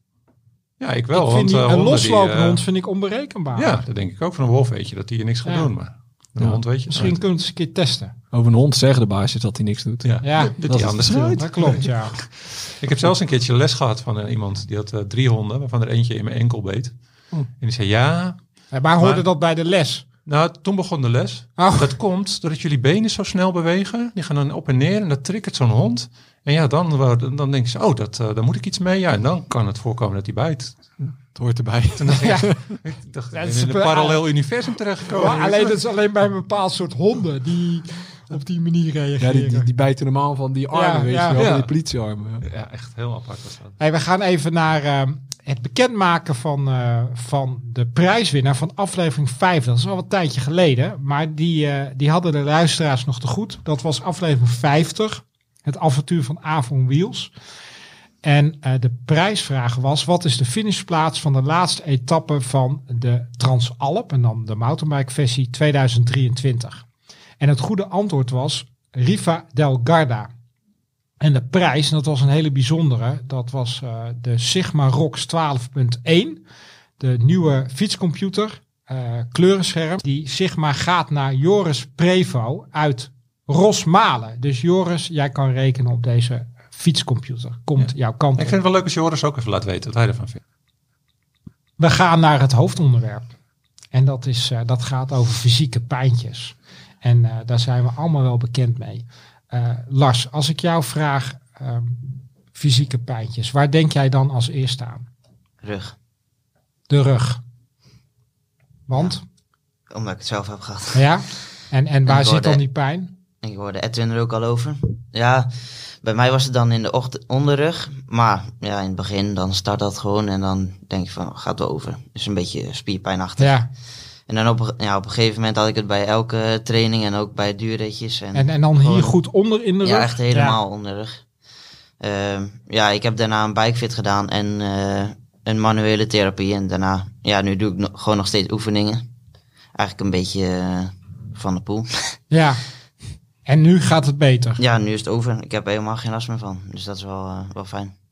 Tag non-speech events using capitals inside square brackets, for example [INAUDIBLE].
Ja, ik wel. ik want, vind die, eh, een honden loslopende die, eh, hond vind ik onberekenbaar. Ja, dat denk ik ook. Van een wolf weet je dat hij je niks gaat Ja. doen. Maar een Ja. hond weet je het Misschien nooit. kunnen we het eens een keer testen. Over een hond zeggen de baasjes dat hij niks doet. Ja, Ja, dat, is hij het anders verschil. nooit. Dat klopt, ja. Ik heb zelfs een keertje les gehad van eh, iemand. Die had eh, drie honden, waarvan er eentje in mijn enkel beet. Oh. En die zei, ja... Eh, Maar hoorde Maar- dat bij de les? Nou, toen begon de les. Oh. Dat komt doordat jullie benen zo snel bewegen. Die gaan dan op en neer en dat triggert zo'n hond. En ja, dan, eh, dan- dan denken ze, oh, dat, eh, daar moet ik iets mee. Ja, en dan kan het voorkomen dat hij bijt. Het hoort [LAUGHS] erbij. Toen dacht ik, ik dacht, ik Dat ben is in een super- parallel universum [LAUGHS] terechtgekomen. Ja, alleen dat is alleen bij een bepaald soort honden die op die manier Ja, reageren. die, die, die bijten normaal van die armen, Ja, weet ja. je wel, Ja. van die politiearmen. ja. Ja, echt heel apart was dat. Hey, we gaan even naar eh, het bekendmaken van, eh, van de prijswinnaar van aflevering 5. Dat is al een tijdje geleden, maar die, eh, die hadden de luisteraars nog te goed. Dat was aflevering 50, het avontuur van Avon Wheels. En eh, de prijsvraag was, wat is de finishplaats van de laatste etappe van de Transalp? En dan de mountainbike versie 2023. En het goede antwoord was Riva del Garda. En de prijs, en dat was een hele bijzondere, dat was eh, de Sigma ROX 12.1. De nieuwe fietscomputer, eh, kleurenscherm. Die Sigma gaat naar Joris Prevo uit Rosmalen. Dus Joris, jij kan rekenen op deze fietscomputer. Komt jouw Ik kant vind op. het wel leuk als Joris ook even laat weten wat hij ervan vindt. We gaan naar het hoofdonderwerp. En dat, is, eh, dat gaat over fysieke pijntjes. En eh, daar zijn we allemaal wel bekend mee. Eh, Lars, als ik jou vraag ehm, fysieke pijntjes, waar denk jij dan als eerste aan? Rug, De rug. Want? omdat ik het zelf heb gehad. Ja. En, en waar Ik hoor zit dan de- die pijn? Ik hoorde Edwin er ook al over. Ja, Bij mij was het dan in de ochtend onderrug. Maar ja, in het begin dan start dat gewoon en dan denk je van, gaat wel over. Dus een beetje spierpijnachtig. Ja, En dan op, ja, op een gegeven moment had ik het bij elke training en ook bij duurritjes. En, en, en dan hier Gewoon- goed onder in de rug. ja, echt helemaal onderrug. Ehm, ja, ik heb daarna een bikefit gedaan en eh, een manuele therapie. En daarna, ja, nu doe ik no- gewoon nog steeds oefeningen. Eigenlijk een beetje eh, van de poel. Ja. En nu gaat het beter. ja, nu is het over. Ik heb er helemaal geen last meer van. Dus dat is wel, eh, wel fijn.